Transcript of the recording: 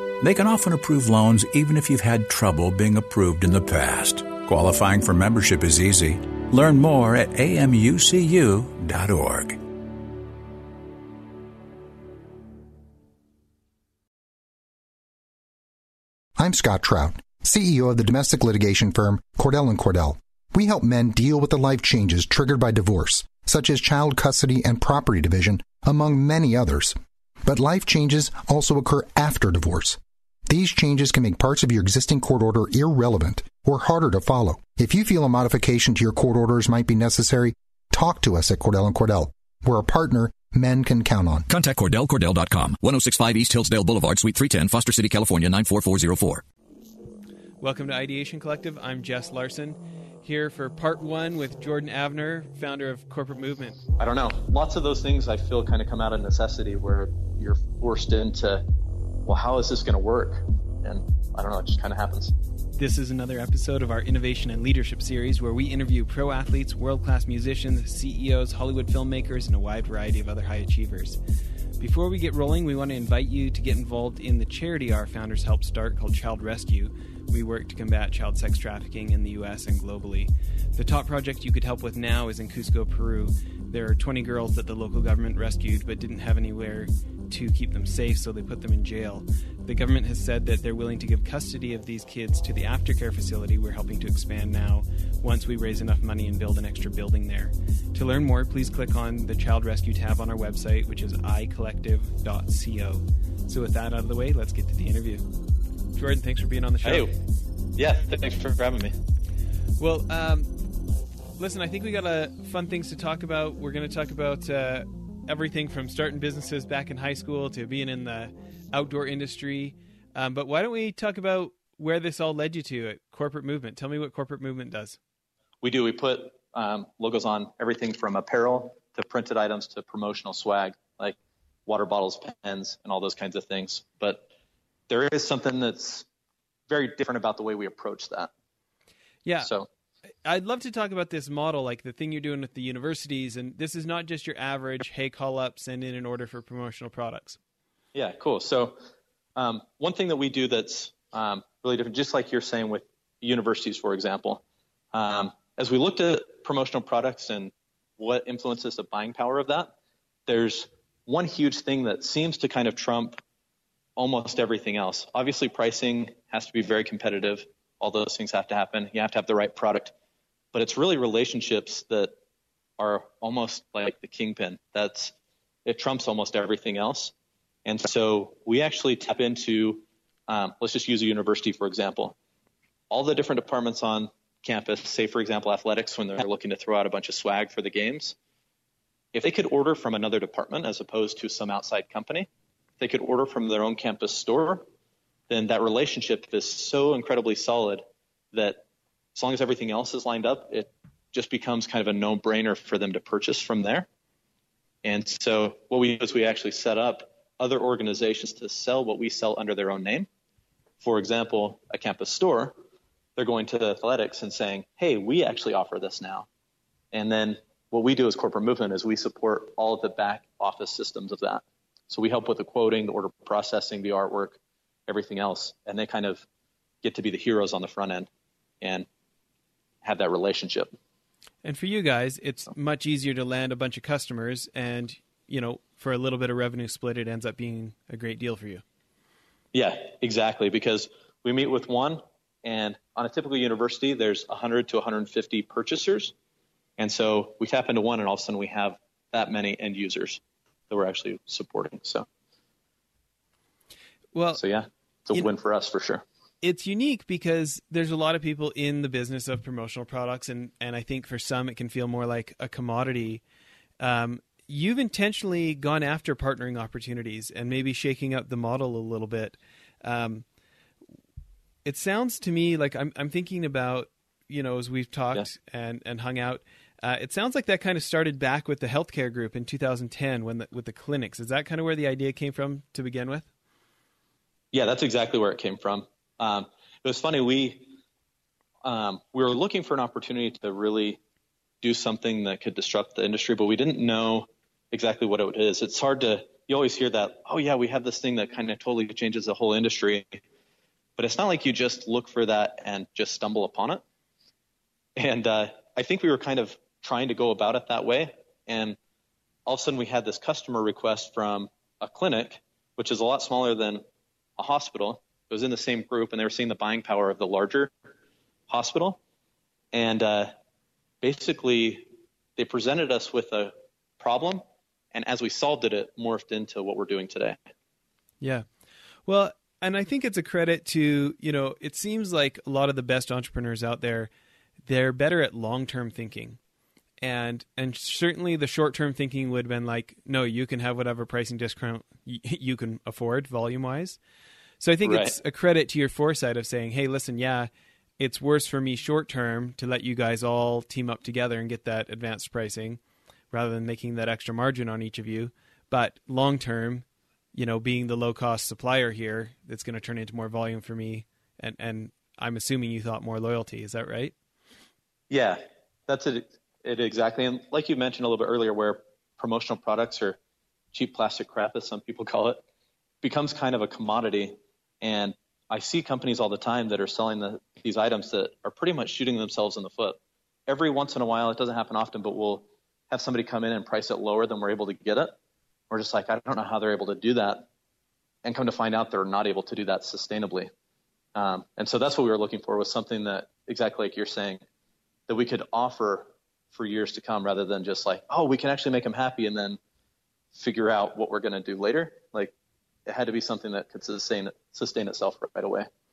They can often approve loans even if you've had trouble being approved in the past. Qualifying for membership is easy. Learn more at amucu.org. I'm Scott Trout, CEO of the domestic litigation firm Cordell and Cordell. We help men deal with the life changes triggered by divorce, such as child custody and property division, among many others. But life changes also occur after divorce. These changes can make parts of your existing court order irrelevant or harder to follow. If you feel a modification to your court orders might be necessary, talk to us at Cordell and Cordell. We're a partner men can count on. Contact CordellCordell.com, 1065 East Hillsdale Boulevard, Suite 310, Foster City, California, 94404. Welcome to Ideation Collective. I'm Jess Larson, here for part one with Jordan Avner, founder of Corporate Movement. I don't know. Lots of those things I feel kind of come out of necessity where you're forced into, well, how is this going to work? And I don't know, it just kind of happens. This is another episode of our Innovation and Leadership series where we interview pro athletes, world class musicians, CEOs, Hollywood filmmakers, and a wide variety of other high achievers. Before we get rolling, we want to invite you to get involved in the charity our founders helped start called Child Rescue. We work to combat child sex trafficking in the US and globally. The top project you could help with now is in Cusco, Peru. There are 20 girls that the local government rescued but didn't have anywhere to keep them safe, so they put them in jail. The government has said that they're willing to give custody of these kids to the aftercare facility we're helping to expand now once we raise enough money and build an extra building there. To learn more, please click on the Child Rescue tab on our website, which is icollective.co. So, with that out of the way, let's get to the interview. Jordan, thanks for being on the show. Hey, yeah, thanks for having me. Well, um, listen, I think we got uh, fun things to talk about. We're going to talk about uh, everything from starting businesses back in high school to being in the outdoor industry. Um, but why don't we talk about where this all led you to at Corporate Movement? Tell me what Corporate Movement does. We do. We put um, logos on everything from apparel to printed items to promotional swag, like water bottles, pens, and all those kinds of things. But there is something that's very different about the way we approach that. Yeah. So I'd love to talk about this model, like the thing you're doing with the universities, and this is not just your average, hey, call up, send in an order for promotional products. Yeah, cool. So um, one thing that we do that's um, really different, just like you're saying with universities, for example, um, as we looked at promotional products and what influences the buying power of that, there's one huge thing that seems to kind of trump almost everything else. Obviously, pricing has to be very competitive. All those things have to happen. You have to have the right product. But it's really relationships that are almost like the kingpin. That's it trumps almost everything else. And so we actually tap into, um, let's just use a university for example. All the different departments on campus, say for example athletics, when they're looking to throw out a bunch of swag for the games, if they could order from another department as opposed to some outside company, they could order from their own campus store, then that relationship is so incredibly solid that as long as everything else is lined up, it just becomes kind of a no-brainer for them to purchase from there. And so what we do is we actually set up other organizations to sell what we sell under their own name. For example, a campus store, they're going to athletics and saying, hey, we actually offer this now. And then what we do as corporate movement is we support all of the back office systems of that. So we help with the quoting, the order processing, the artwork, everything else. And they kind of get to be the heroes on the front end and have that relationship. And for you guys, it's much easier to land a bunch of customers and, you know, for a little bit of revenue split, it ends up being a great deal for you. Yeah, exactly. Because we meet with one, and on a typical university, there's 100 to 150 purchasers. And so we tap into one, and all of a sudden we have that many end users that we're actually supporting. So, well, so yeah, it's a win for us for sure. It's unique because there's a lot of people in the business of promotional products, and and I think for some it can feel more like a commodity. Um, you've intentionally gone after partnering opportunities and maybe shaking up the model a little bit. Um, it sounds to me like I'm, I'm thinking about, you know, as we've talked yeah. and, and hung out, uh, it sounds like that kind of started back with the healthcare group in 2010 when the, with the clinics. Is that kind of where the idea came from to begin with? Yeah, that's exactly where it came from. Um, it was funny. We um, we were looking for an opportunity to really do something that could disrupt the industry, but we didn't know exactly what it is. It's hard to you always hear that, oh yeah, we have this thing that kind of totally changes the whole industry. But it's not like you just look for that and just stumble upon it. And uh, I think we were kind of trying to go about it that way. And all of a sudden we had this customer request from a clinic, which is a lot smaller than a hospital. It was in the same group and they were seeing the buying power of the larger hospital. And uh, basically they presented us with a problem and as we solved it, it morphed into what we're doing today. Yeah. Well, and I think it's a credit to, you know, it seems like a lot of the best entrepreneurs out there, they're better at long-term thinking. And and certainly the short-term thinking would have been like, no, you can have whatever pricing discount you can afford volume-wise. So I think right. it's a credit to your foresight of saying, hey, listen, yeah, it's worse for me short term to let you guys all team up together and get that advanced pricing rather than making that extra margin on each of you. But long term, you know, being the low cost supplier here, that's going to turn into more volume for me. And, and I'm assuming you thought more loyalty. Is that right? Yeah, that's it, it exactly. And like you mentioned a little bit earlier, where promotional products or cheap plastic crap, as some people call it, becomes kind of a commodity. And I see companies all the time that are selling the, these items that are pretty much shooting themselves in the foot. Every once in a while, it doesn't happen often, but we'll have somebody come in and price it lower than we're able to get it. We're just like, I don't know how they're able to do that. And come to find out they're not able to do that sustainably. Um, and so that's what we were looking for was something that exactly like you're saying that we could offer for years to come rather than just like, oh, we can actually make them happy and then figure out what we're going to do later. Like it had to be something that could sustain sustain itself right away.